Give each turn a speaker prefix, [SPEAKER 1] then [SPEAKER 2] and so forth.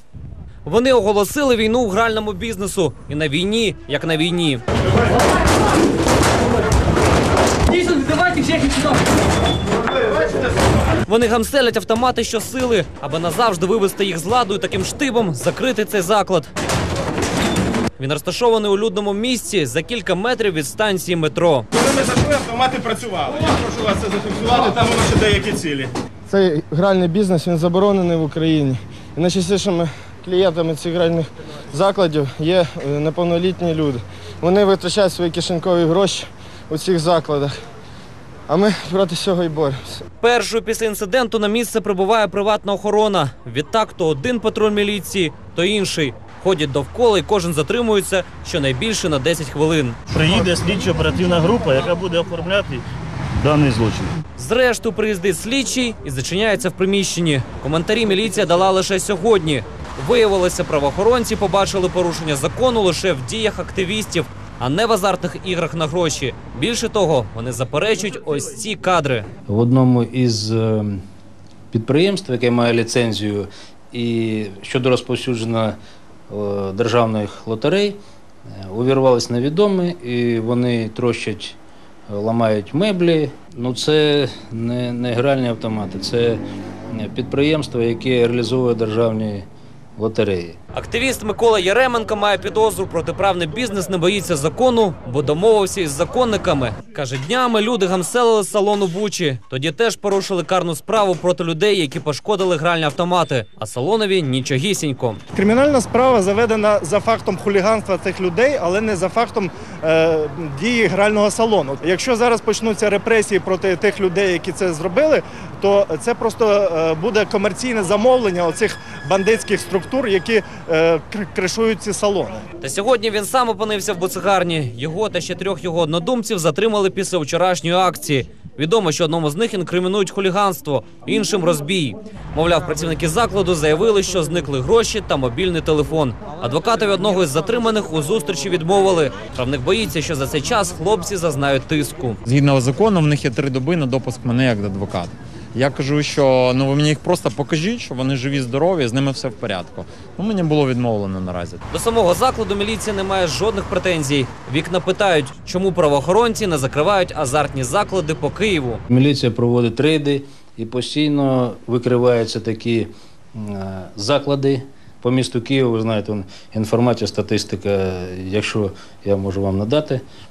[SPEAKER 1] Вони оголосили війну гральному бізнесу. І на війні, як на війні. Вони гамселять автомати щосили, аби назавжди вивести їх з ладу і таким штибом закрити цей заклад. Він розташований у людному місці за кілька метрів від станції метро.
[SPEAKER 2] Коли ми зайшли, автомати працювали. Я прошу вас це зафіксувати, там воно ще деякі цілі.
[SPEAKER 3] Цей гральний бізнес він заборонений в Україні. І найчастішими клієнтами цих гральних закладів є е, неповнолітні люди. Вони витрачають свої кишенькові гроші у цих закладах. А ми проти цього і боремося.
[SPEAKER 1] Першою після інциденту на місце прибуває приватна охорона. Відтак то один патруль міліції, то інший. Ходять довкола і кожен затримується щонайбільше на 10 хвилин.
[SPEAKER 4] приїде слідчо-оперативна група, яка буде оформляти даний злочин.
[SPEAKER 1] Зрештою приїздить слідчий і зачиняється в приміщенні. Коментарі міліція дала лише сьогодні. Виявилося, правоохоронці побачили порушення закону лише в діях активістів, а не в азартних іграх на гроші. Більше того, вони заперечують ось ці кадри.
[SPEAKER 5] в одному із е, підприємств, яке має ліцензію, і щодо розповсюдження е, державних лотерей, е, увірвались невідомі, і вони трощать, ламають меблі. Ну це не, не гральні автомати, це підприємство, яке реалізовує державні лотереї.
[SPEAKER 1] Активіст Микола Яременко має підозру. Протиправний бізнес не боїться закону, бо домовився із законниками. Каже, днями люди гамселили з салону Бучі. Тоді теж порушили карну справу проти людей, які пошкодили гральні автомати. А салонові нічогісінько.
[SPEAKER 6] Кримінальна справа заведена за фактом хуліганства цих людей, але не за фактом е, дії грального салону. Якщо зараз почнуться репресії проти тих людей, які це зробили, то це просто е, буде комерційне замовлення оцих бандитських структур, які е, кр- кришують ці салони.
[SPEAKER 1] Та сьогодні він сам опинився в буцегарні. Його та ще трьох його однодумців затримали після вчорашньої акції. Відомо, що одному з них інкримінують хуліганство, іншим розбій. Мовляв, працівники закладу заявили, що зникли гроші та мобільний телефон. Адвокатові одного із затриманих у зустрічі відмовили. Правник боїться, що за цей час хлопці зазнають тиску.
[SPEAKER 7] Згідно закону, в них є три доби на допуск мене як адвоката. Я кажу, що ну ви мені їх просто покажіть, що вони живі, здорові, з ними все в порядку. Ну мені було відмовлено наразі.
[SPEAKER 1] До самого закладу міліція не має жодних претензій. Вікна питають, чому правоохоронці не закривають азартні заклади по Києву.
[SPEAKER 5] Міліція проводить рейди і постійно викриваються такі е, заклади по місту Києву. Ви знаєте, он, інформація, статистика. Якщо я можу вам надати,